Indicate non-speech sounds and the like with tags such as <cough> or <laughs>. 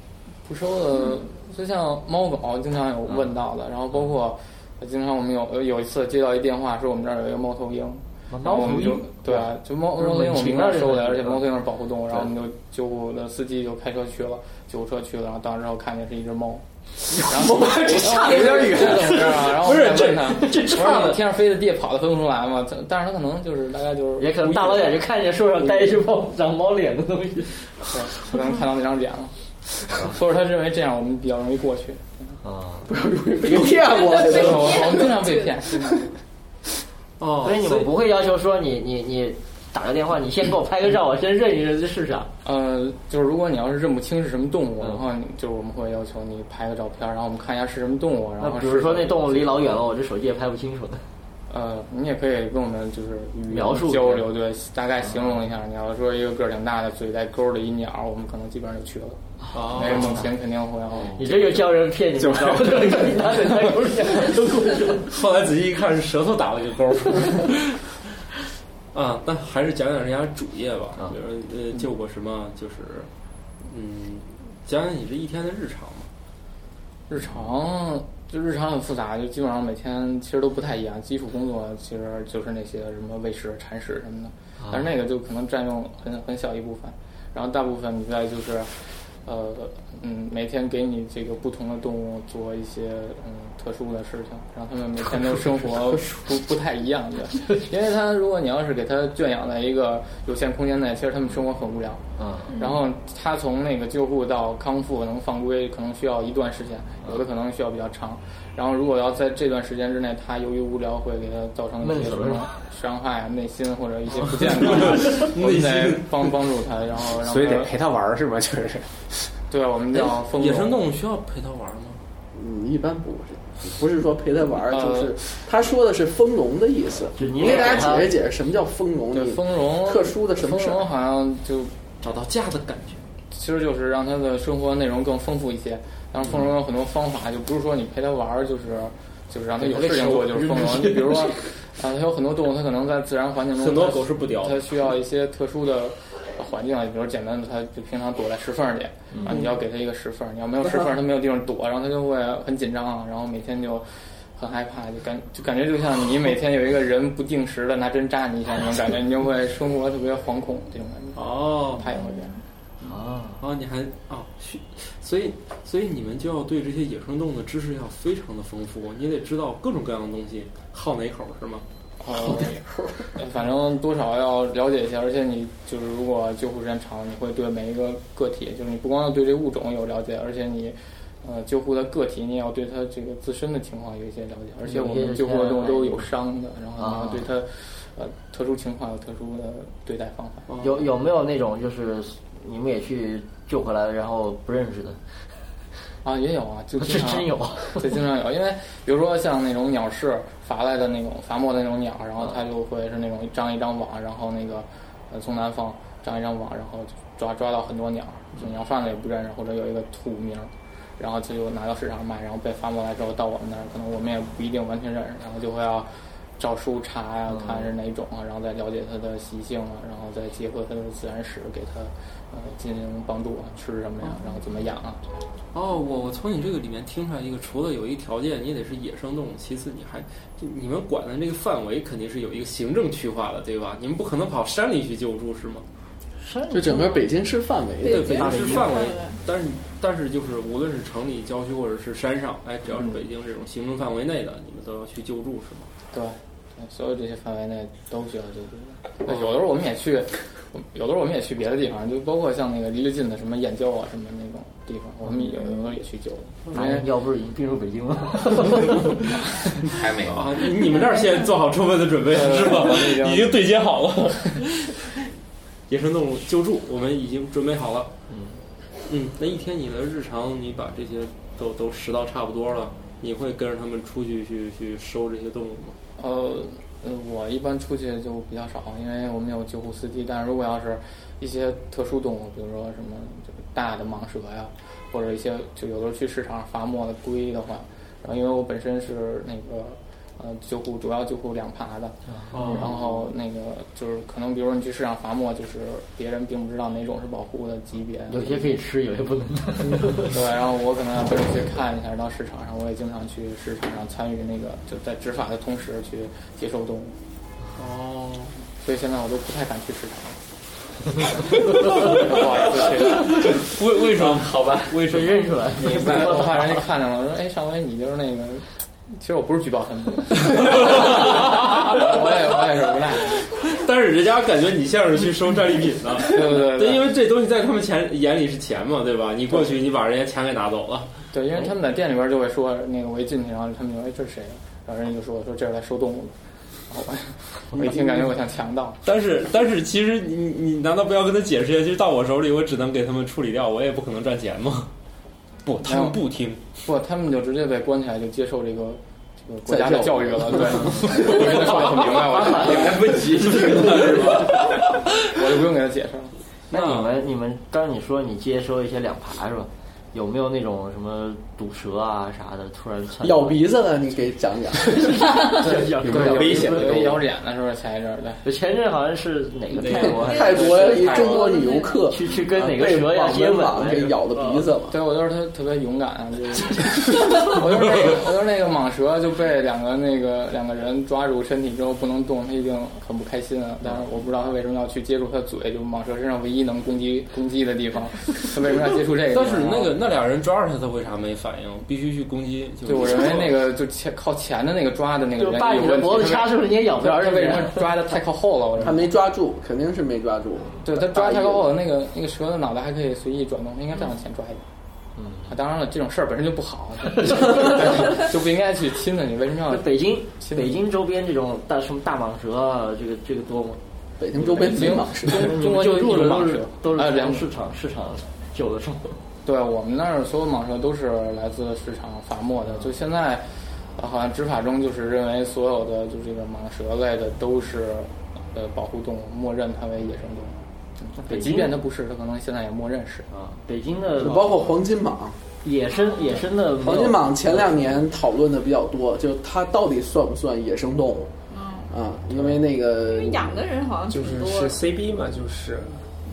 不收的，就像猫狗经常有问到的，然后包括呃经常我们有有一次接到一电话，说我们这儿有一个猫头鹰，然后我们就对啊，就猫猫头鹰我们应啊该收的，而且猫头鹰是保护动物，然后我们就救护的司机就开车去了，救护车去了，然后到之后看见是一只 <laughs> 猫。然后这差有点远，怎么着啊？然后我们再问他，我说你天上飞的、地下跑的分不出来吗？但是他可能就是大概就是也可能大老远就看见树上带一只猫长猫脸的东西。对，可能看到那张脸了， <laughs> 所以说他认为这样我们比较容易过去。啊，被骗过对，对吧我我们经常被骗，经常被骗哦所以你们不会要求说你你你打个电话，你先给我拍个照，我先认一认这是啥。呃，就是如果你要是认不清是什么动物，嗯然后你就是我们会要求你拍个照片，然后我们看一下是什么动物，然那后比如说是那动物离老远了，我这手机也拍不清楚的。呃，你也可以跟我们就是语言描述交流，对，大概形容一下。你要说一个个儿挺大的，嘴带钩儿的一鸟，我们可能基本上就去了。啊哦，哎那个猛禽肯定会哦。你这就叫人骗你，你知道吗？拿嘴在狗脸都过去了。 <laughs> 后来仔细一看，是舌头打了个勾儿。 <laughs> 啊，那还是讲讲人家主业吧，啊比如说呃，救过什么，就是嗯，讲讲你这一天的日常嘛。日常就日常很复杂，就基本上每天其实都不太一样。基础工作其实就是那些什么喂食、铲屎什么的，但是那个就可能占用很很小一部分。然后大部分你在就是，呃，嗯，每天给你这个不同的动物做一些嗯特殊的事情，让它们每天都生活不不太一样的。因为它如果你要是给它圈养在一个有限空间内，其实它们生活很无聊。啊，然后他从那个救护到康复能放归，可能需要一段时间，有的可能需要比较长。然后如果要在这段时间之内，他由于无聊会给他造成一些什么伤害啊、内心或者一些不健 <laughs> 康啊，我们得帮帮助他，然后让他所以得陪他玩儿是吗？就是对，啊我们叫风哎野生动物需要陪它玩吗？嗯，一般不是，不是说陪他玩儿，呃啊就是他说的是丰容的意思。就你给大家给他解释解释什么叫丰容，对你丰容特殊的什么丰事儿容好像就找到家的感觉。其实就是让他的生活内容更丰富一些。嗯当然，丰容有很多方法，就不是说你陪他玩儿，就是就是让他有事情做就是丰容。你比如说，啊，它有很多动物，它可能在自然环境中，很多它狗是不叼的它需要一些特殊的环境啊，比如简单的，它就平常躲在石缝儿里嗯啊，你要给它一个石缝儿，你要没有石缝儿，它没有地方躲，然后它就会很紧张，然后每天就。很害怕，就感就感觉就像你每天有一个人不定时的拿针扎你一下那种感觉，你就会生活特别惶恐这种感觉。哦，它也会这样。啊，你还啊，需所以所以你们就要对这些野生动物的知识要非常的丰富，你得知道各种各样的东西，好哪口是吗？呃，反正多少要了解一下，而且你就是如果救护时间长，你会对每一个个体，就是你不光要对这物种有了解，而且你呃救护的个体，你也要对它这个自身的情况有一些了解，而且我们救护的动物都有伤的，然后你要对它呃特殊情况有特殊的对待方法。有有没有那种就是你们也去救回来了，然后不认识的？啊，也有啊，就经这常真有，对，经常有，因为比如说像那种鸟市伐来的那种伐木的那种鸟，然后它就会是那种张一张网，然后那个呃从南方张一张网，然后就抓抓到很多鸟，就鸟贩子也不认识，或者有一个土名，然后就拿到市场卖，然后被伐木来之后到我们那儿，可能我们也不一定完全认识，然后就会要。照书查呀、看是哪种啊，然后再了解它的习性啊，然后再结合它的自然史，给它呃进行帮助啊，吃什么呀，然后怎么养啊，这样哦，我我从你这个里面听出来一个，除了有一条件，你得是野生动物，其次你还就你们管的这个范围肯定是有一个行政区划的，对吧？你们不可能跑山里去救助是吗？就整个北京市范围对的。北京市京范围范围，但是但是就是无论是城里、郊区或者是山上，哎，只要是北京这种行政范围内的，你们都要去救助是吗？对，对所有这些范围内都需要救助的。那有的时候我们也去，有的时候我们也去别的地方，就包括像那个离得近的什么燕郊啊什么那种地方，我们有有的时候也去救的。因哎为要不是已经并入北京了，还没有。啊，你们这儿现在做好充分的准备了是吧？已经对接好了。野生动物救助，我们已经准备好了。嗯，那一天你的日常，你把这些都都拾到差不多了，你会跟着他们出去去去收这些动物吗？呃，呃，我一般出去就比较少，因为我们有救护司机。但是如果要是一些特殊动物，比如说什么这个大的蟒蛇呀，或者一些就有的时候去市场上罚没的龟的话，然后因为我本身是那个呃救护主要救护两爬的，哦然后那个就是可能比如说你去市场罚没，就是别人并不知道哪种是保护的级别，有些可以吃，有些不能吃。对，然后我可能要跟着去看一下，到市场上我也经常去市场上参与那个，就在执法的同时去接收动物。哦，所以现在我都不太敢去市场了。不好意思，去为为什么？好吧，为什被么？认出来，你不说怕人家看见了，我说哎，上回你就是那个，其实我不是举报他们的，我也我也是无奈，但是人家感觉你像是去收战利品的，对不对？对，因为为这东西在他们钱眼里是钱嘛，对吧？你过去你把人家钱给拿走了，对，因为他们在店里边就会说那个我一进去，然后他们就哎这是谁啊？然后人家就说说这是来收动物的，然后我我一听感觉我像强盗。但是但是其实你你你难道不要跟他解释一下？就是到我手里，我只能给他们处理掉，我也不可能赚钱 <laughs> 吗？不，他们不听，不，他们就直接被关起来，就接受这个这个国家的教育了。对，我跟他说的很明白，哦我你们问题是吧？我就不用给他解释了。那嗯你们你们刚才你说你接收一些两爬是吧？有没有那种什么毒蛇啊啥的，突然窜咬鼻子了，你给讲讲。咬对咬危险的有咬脸的时候前一阵儿，对，我前阵好像是哪个泰国还是泰国一中国女游客啊去去跟哪个被蛇呀网接吻网来给着咬的鼻子了。对我就是他特别勇敢啊，就是 <laughs> 我就是那个我就是那个蟒蛇就被两个那个两个人抓住身体之后不能动，他一定很不开心啊。但是我不知道他为什么要去接触他嘴，就是蟒蛇身上唯一能攻击攻击的地方，他为什么要接触这个地方？啊但是那个那俩人抓着他，他为啥没反应？必须去攻击？对，我认为那个就前靠前的那个抓的那个就是人把有你的问题脖子他为掐住了，你也咬不不知着道是人家。为什么抓的太靠后了，我认他为。没抓住，肯定是没抓住。对，他嗯抓太靠后了，那个那个蛇的脑袋还可以随意转动，他应该再往前抓一点。嗯，啊，当然了，这种事儿本身就不好， <laughs> 就不应该去亲它。你为什么要那？北京现在北京周边这种大什么大蟒蛇啊，这个这个多吗？北京周边没蟒蛇，中中国救就助有的蟒都蛇是都啊是两从市场市场救的是吗？对我们那儿所有蟒蛇都是来自市场罚没的。就现在，呃好像执法中就是认为所有的就这个蟒蛇类的都是呃保护动物，默认它为野生动物。北对京即便它不是，它可能现在也默认是。啊，北京的就包括黄金蟒。野生野生的没有黄金蟒前两年讨论的比较多，就它到底算不算野生动物嗯，啊？因为那个因为养的人好像挺就是多是的。 CB 嘛，就是